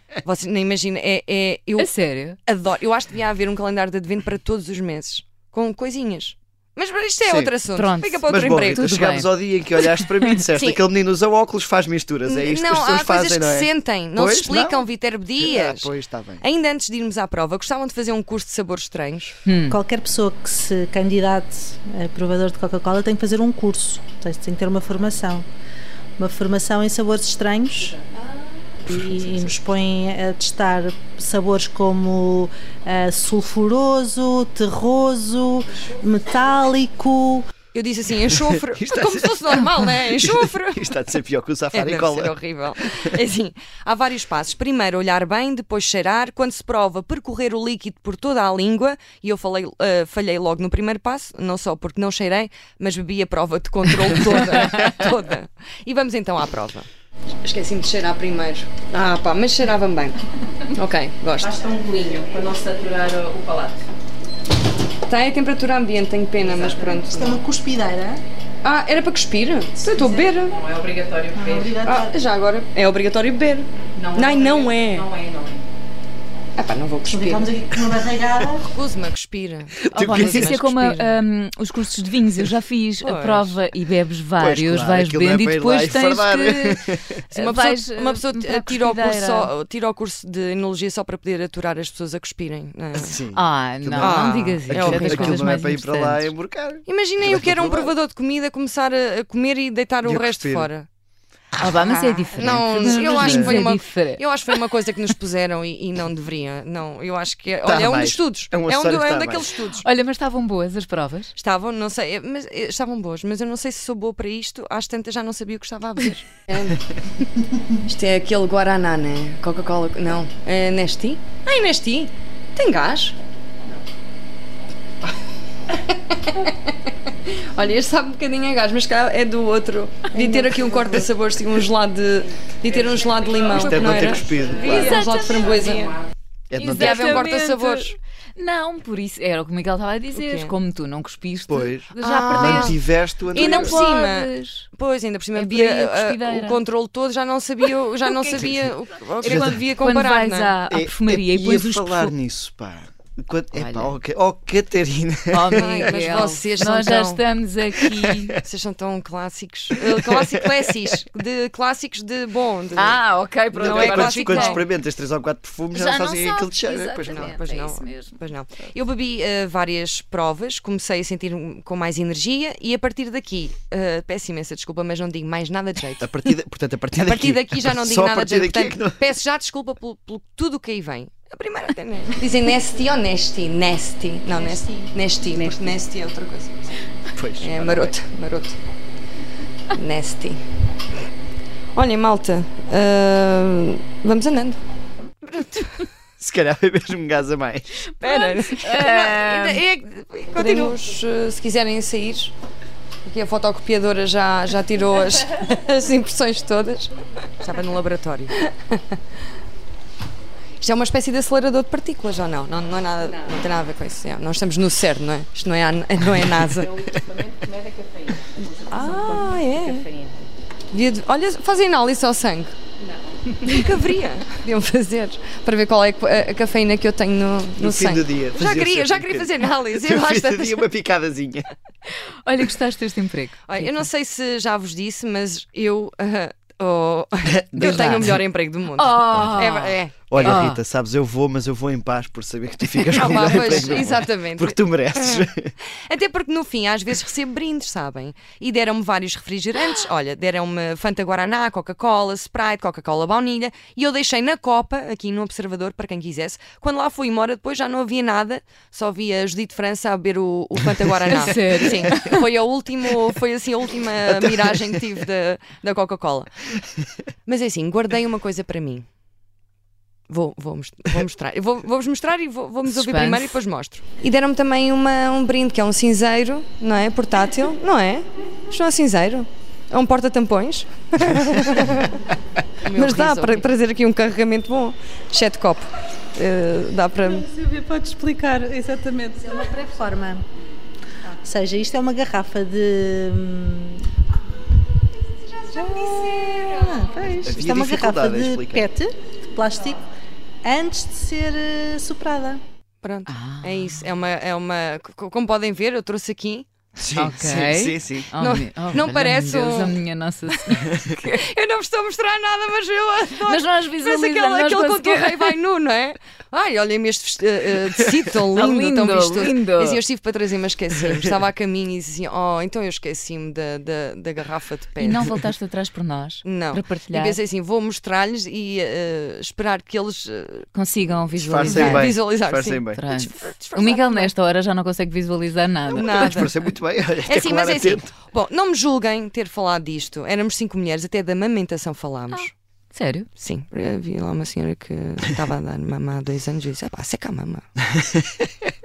Vocês nem imaginam, é, é- eu A sério? adoro. Eu acho que devia haver um calendário de advento para todos os meses, com coisinhas. Mas isto é Sim. outro assunto. Pronto. Fica para outro Mas bom, emprego. Rita, Tudo chegámos bem. ao dia em que olhaste para mim e disseste Sim. aquele menino usa óculos, faz misturas. É isto não, que as pessoas há coisas fazem, não é? que sentem, não Pois, se explicam, não. Viterbo Ah, Dias. pois, está bem. Ainda antes de irmos à prova, gostavam de fazer um curso de sabores estranhos. Qualquer pessoa que se candidate a provador de Coca-Cola tem que fazer um curso, tem tem que ter uma formação. Uma formação em sabores estranhos e, e nos põe a testar sabores como ah, sulfuroso, terroso, metálico. Eu disse assim, enxofre, Isto é- como se fosse normal, não é? Enxofre. Isto está de ser pior que o É, safari deve cola. ser horrível. É Assim, há vários passos. Primeiro, olhar bem, depois cheirar. Quando se prova, percorrer o líquido por toda a língua. E eu falei, eh, falhei logo no primeiro passo, não só porque não cheirei, mas bebi a prova de controle toda. toda. E vamos então à prova. Esqueci-me de cheirar primeiro. Ah, pá, mas cheirava bem. Ok, gosto. Basta um golinho para não saturar eh, o palato. Está Tá, é a temperatura ambiente, tenho pena, mas pronto. É uma cuspideira. Ah, era para cuspir? Eu estou a beber. Não é obrigatório beber. Ah, já agora. É obrigatório beber. Não, não é. Não é, não é. Ah, pá, não vou cuspir. aqui com uma barrigada. Recuso-me a cuspir. Eh, Oh, pá, mas queres isso é como cuspir. hum, os cursos de vinhos. Eu já fiz a Pois. prova e bebes vários, claro, vais aquilo não é bebendo para e ir lá depois e tens fardar. que. Uma vais, pessoa, uma pessoa hum, t- para a tira, o curso cuspideira. só, tira o curso de enologia só para poder aturar as pessoas a cuspirem. não é? Sim. Ah, não, não- não digas isso. é É horrível. das Aquilo coisas não é mais para ir para lá importantes. emborcar. Imaginem o que era um Vai provar. provador de comida começar a, a comer e deitar E o a resto cuspir. fora. Ah, pá, mas Ah, é diferente. não, Mas eu acho que foi é uma- diferente. Eu acho que foi uma coisa que nos puseram e, e não deveria. Não, eu acho que é, Tá olha, é um dos mais. estudos. É um do- acessório que é um tá daqueles mais. estudos. Olha, mas estavam boas as provas. Estavam, não sei, mas eh, estavam boas, mas eu não sei se sou boa para isto. Às tantas já não sabia o que estava a ver. É. isto é aquele Guaraná, né? Coca-Cola, não. É Nesti? Ai, Nesti? Tem gás? Olha, este sabe um bocadinho a gás, mas se calhar é do outro. De ter aqui um corte de sabores, tipo um gelado de. De ter um gelado de limão. Isto é de não não ter era? cuspido. Um Claro. gelado de framboesa. É de não Deve ter haver um Exatamente. corta-sabores. Não, por isso era o que o Miguel estava a dizer. O quê? Como tu não cuspiste, Pois. já Ah. perdeste. Mantiveste o E não anterior. por cima. podes. Pois, ainda por cima É por havia aí a ah, cuspideira. o controle todo, já não sabia, o- já não que é que- sabia o que o que Era eu quando, devia quando comparar. vais não é? à, à É- perfumaria é- e pões ia os falar perfu- nisso, pá. Quando, é Olha. pá, ó, Ca- ó, Catarina. Oh, Ai, mas Miguel, vocês são nós já tão- estamos aqui. Vocês são tão clássicos. Eh, clássico classis, de clássicos de bom. de- Ah, ok, pronto. Não é Não é agora clássico, quando, quando não. fiquei. experimentas 3 ou 4 perfumes, já, Já não não fazem sabe, aquele de cheiro. eh, Pois não. exatamente. Pois É não, isso mesmo. pois não. Eu bebi eh, várias provas, comecei a sentir um- com mais energia e a partir daqui, eh, peço imensa desculpa, mas não digo mais nada de jeito. A partir, da- portanto, a partir A partir daqui daqui já não digo Só a nada de partir jeito. daqui é que Portanto, peço já desculpa por, por tudo o que aí vem. A primeira até não. Dizem Nesti ou Nesti? Nesti. Não, Nesti. Nesti, porque Nesti é outra coisa. Pois. É maroto, maroto. Nasty. Olhem, malta, ah, vamos andando. Se calhar é mesmo gás a mais. Espera. Podemos, ah, se quiserem sair, porque a fotocopiadora já, já tirou as, as impressões todas. Estava no laboratório. Isto é uma espécie de acelerador de partículas, ou não? Não, não, é nada, não. tem nada a ver com isso. É, nós estamos no CERN, não é? Isto não é a, não é a NASA. ah, é? Devia de- Olha, fazem análise ao sangue. Não. Nunca haveria. Deviam fazer para ver qual é a a cafeína que eu tenho no, no, No fim sangue. do dia. já fazia queria, sempre já um queria fazer bocadinho. análise. Eu, No às fim do tantas- dia, uma picadazinha. Olha, gostaste deste emprego. Olha, eu Rita? não sei se já vos disse, mas eu, ah, oh, eu Diz tenho lá. o melhor emprego do mundo. Oh! É, ver- é. Olha, Ah. Rita, sabes, eu vou, mas eu vou em paz por saber que tu ficas com Ah, o pá, melhor pois, emprego do mundo. exatamente. Ah. Porque tu mereces. Até porque no fim às vezes recebo brindes, sabem? E deram-me vários refrigerantes. Olha, deram-me Fanta Guaraná, Coca-Cola, Sprite, Coca-Cola baunilha. E eu deixei na copa, aqui no Observador, para quem quisesse. Quando lá fui embora, depois já não havia nada. Só havia a Judite França a beber o, o Fanta Guaraná. A sério? Sim, foi, a último, foi assim a última miragem que tive da, da Coca-Cola. Mas é assim, guardei uma coisa para mim. Vou, vou, mos- vou mostrar. Eu Vou, vou-vos mostrar e vou- vamos ouvir Suspense. primeiro e depois mostro. E deram-me também uma- um brinde que é um cinzeiro, não é? Portátil, não é? Isto não é cinzeiro. É um porta-tampões. Mas dá para trazer aqui um carregamento bom. Exceto copo. Eh, dá para. Podes explicar, exatamente. É uma pré-forma. Ou seja, isto é uma garrafa de. hum, Ah, pois. Isto é uma garrafa dificuldade em de explicar. PET, de plástico, antes de ser eh, soprada. Ah. Pronto. É isso. É uma, é uma. co- Como podem ver, eu trouxe aqui Sim, Ok. sim, sim, sim. Oh, Não- meu- oh, não valha-me parece Deus, um- a minha nossa Eu não vos estou a mostrar nada, mas eu adoro. Mas nós Parece visualizamos. aquele, nós aquele quando o conseguimos- rei vai nu, não é? Ai, olhem-me este vesti- eh, eh, tecido tão Tá lindo, tão lindo, vistoso. lindo. E assim, eu estive para trazer, mas esqueci-me. Estava a caminho e dizia, oh, então eu esqueci-me da, da, da garrafa de pé. E não voltaste atrás por nós. Não. Para E partilhar. pensei assim, vou mostrar-lhes e eh, esperar que eles eh, Consigam visualizar. Disfarcem bem. Visualizar, Disfarcem sim. bem. Pronto. disfarçar. Ah, O Miguel, nesta hora, já não consegue visualizar nada. Nada. Disfarcei muito bem. Olha, É até assim, mas é assim. atento. Bom, não me julguem ter falado disto. Éramos cinco mulheres, até da mamentação falámos. Sério? Sim, havia lá uma senhora que estava a dar mamá há dois anos e disse: "Ah pá, seca a mama.